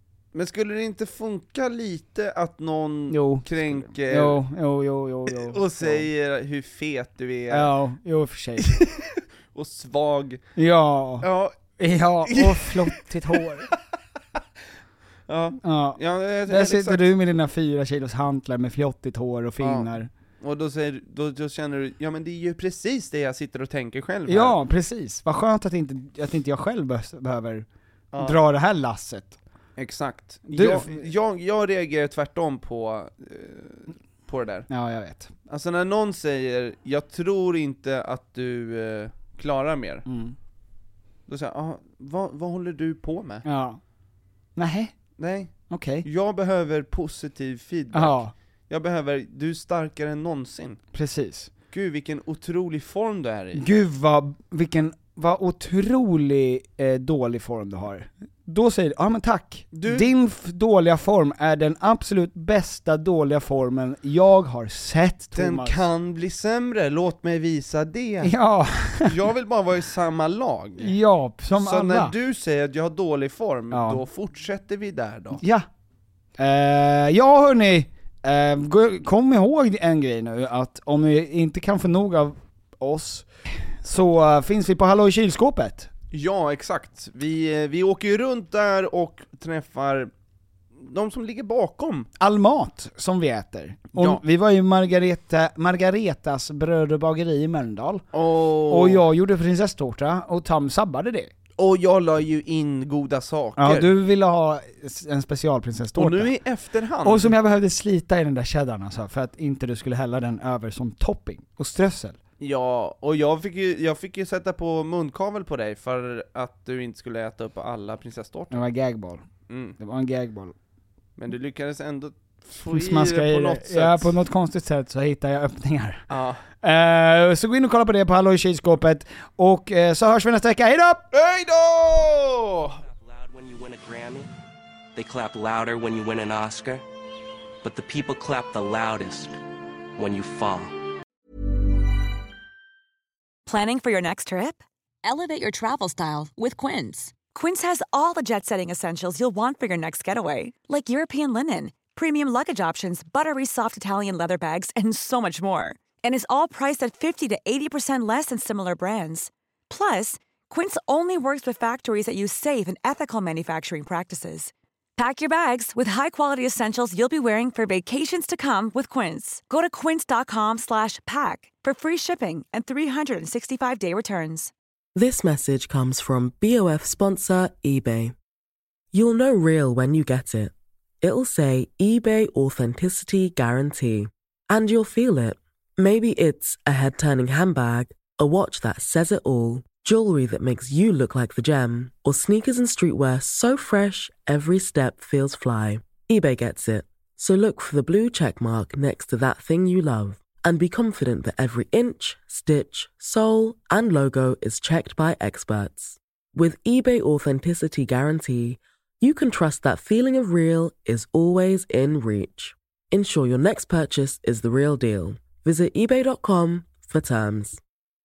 Men skulle det inte funka lite att någon Jo. kränker Jo, jo, jo, jo, jo. Eh. och säger hur fet du är Ja, jo i och för sig. och svag? Ja, Ja, ja, och flottigt hår. ja. Ja. ja jag- Där sitter exakt. du med dina fyra kilos hantlar med flottigt hår och finnar. Och då, säger, då, då känner du, ja men det är ju precis det jag sitter och tänker själv här. Ja, precis. Vad skönt att inte, att inte jag själv be- behöver Ja, dra det här lasset. Exakt. Du- jag, jag, jag reagerar tvärtom på, eh, på det där. Ja, jag vet. Alltså när någon säger, jag tror inte att du eh, klarar mer, då säger jag, "Ah, vad, vad håller du på med? Ja. Nej, Nej, okej. jag behöver positiv feedback. Ja, Jag behöver, du är starkare än någonsin. precis. Gud vilken otrolig form du är i. Gud vad, vilken, vad otrolig eh, dålig form du har. Då säger du, ja men tack. Du- Din f- dåliga form är den absolut bästa dåliga formen jag har sett Den Thomas. kan bli sämre, låt mig visa det. Ja, Jag vill bara vara i samma lag. ja, som Så alla. när du säger att jag har dålig form, Ja. då fortsätter vi där då. Ja. Eh, ja hörni, Eh, gå- kom ihåg en grej nu att om ni inte kan få nog av oss, så eh, finns vi på Hallå i kylskåpet. Ja, exakt. Vi, eh, vi åker ju runt där och träffar de som ligger bakom. All mat som vi äter. Och Ja. Vi var ju Margareta, Margaretas brödbageri i Mölndal, Och, och jag gjorde prinsesstårta och Tam sabbade det. och jag la ju in goda saker. Ja, du ville ha s- en och specialprinsesstårta. nu i efterhand, Och som jag behövde slita i den där cheddarn alltså, för att inte du skulle hälla den över som topping och strössel. ja, och jag fick, ju, jag fick ju sätta på munkavel på dig för att du inte skulle äta upp alla prinsesstårtor. Det var gagball. Mm. Det var en gagball. Mm, Men du lyckades ändå få i Smaska det i på det. något sätt. Ja, på något konstigt sätt så hittar jag öppningar. Ja. Eh, så gå in och kolla på det på Hallå i kylskåpet, och eh, så hörs vi nästa vecka, hejdå! Hej då! loud when you win a Grammy. They clap louder when you win an Oscar. But the people clap the loudest when you fall. Planning for your next trip? Elevate your travel style with Quince. Quince has all the jet setting essentials you'll want for your next getaway, like European linen, premium luggage options, buttery soft Italian leather bags, and so much more. And is all priced at 50 to 80% less than similar brands. Plus, Quince only works with factories that use safe and ethical manufacturing practices. Pack your bags with high-quality essentials you'll be wearing for vacations to come with Quince. Go to quince.com slash pack for free shipping and 365-day returns. This message comes from BOF sponsor eBay. You'll know real when you get it. It'll say eBay Authenticity Guarantee. And you'll feel it. Maybe it's a head turning handbag, a watch that says it all, jewelry that makes you look like the gem, or sneakers and streetwear so fresh every step feels fly. eBay gets it. So look for the blue check mark next to that thing you love and be confident that every inch, stitch, sole, and logo is checked by experts. With eBay Authenticity Guarantee, you can trust that feeling of real is always in reach. Ensure your next purchase is the real deal. Visit eBay.com for terms.